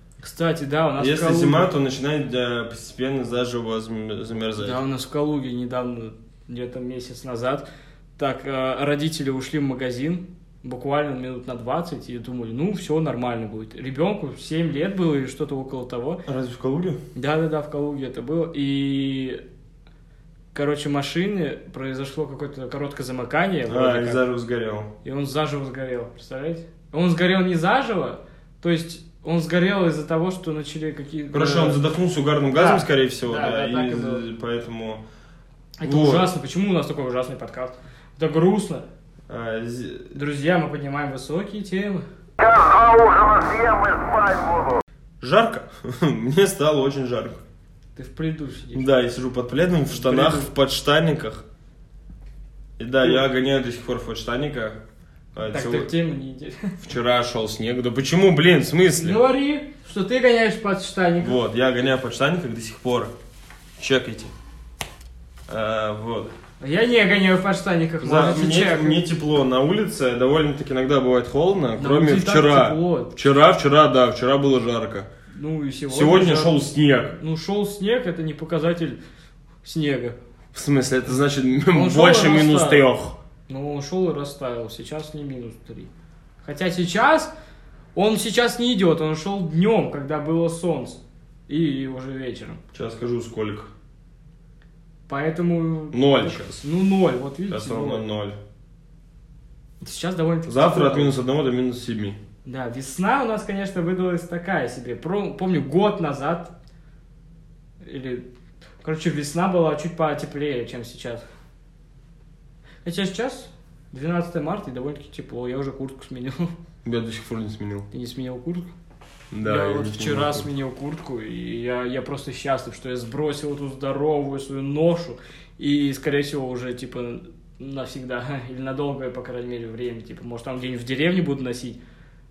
Кстати, да, у нас А в Если Калуге- зима, то начинает э, постепенно заживо зам- замерзать. Да, у нас в Калуге недавно, где-то месяц назад, так э, родители ушли в магазин, буквально минут на 20, и думали, ну, все нормально будет. Ребенку 7 лет было или что-то около того. Разве в Калуге? Да-да-да, в Калуге это было. И, короче, машины, произошло какое-то короткое замыкание. А, вроде и как. заживо сгорел. И он заживо сгорел, представляете? Он сгорел не заживо, то есть он сгорел из-за того, что начали какие-то... Короче, он задохнулся угарным газом, Да. скорее всего, да, Да, да, так и и было. поэтому... Это Вот. ужасно. Почему у нас такой ужасный подкаст? Это грустно. а, зи- Друзья, мы поднимаем высокие темы. Сейчас два ужина съем и спать буду. Жарко. Мне стало очень жарко. Ты в плену сидишь. Да, я сижу под пледом, в штанах, пледом. в подштанниках. И да, я гоняю до сих пор в подштанниках. А, Так целую- ты темы не идешь. Вчера шел снег. Да почему, блин, в смысле? Ну, Говори, что ты гоняешь под штаник. Вот, я гоняю в подштанниках до сих пор. Чекайте. А, вот. Я не гоняю в подштаниках, За- можете мне, чекать. мне тепло на улице, довольно-таки иногда бывает холодно, На кроме улице и Ну, так вчера. тепло. Вчера, вчера, да, вчера было жарко. Ну и сегодня. Сегодня же- шел снег. Ну шел снег, это не показатель снега. В смысле, это значит Он Ну, шел больше и минус растаял. трех. Но Ну, он шел и растаял. Сейчас не минус 3. Хотя сейчас он сейчас не идет. Он шел днем, когда было солнце. И уже вечером. Сейчас скажу сколько. Поэтому... Ноль сейчас. Ну, ноль, вот видите. Сейчас ровно ноль. ноль. Сейчас довольно Завтра от минус одного до минус семи. Да, весна у нас, конечно, выдалась такая себе. Про- Помню, год назад, или... Короче, весна была чуть потеплее, чем сейчас. Хотя сейчас 12 марта и довольно-таки тепло. Я уже куртку сменил. Я до сих пор не сменил. Ты не сменил куртку? Да, я, я вот не вчера сменил. сменил куртку, и я, я просто счастлив, что я сбросил эту здоровую свою ношу, и, скорее всего, уже, типа, навсегда, или на долгое, по крайней мере, время, типа, может, там где-нибудь в деревне буду носить,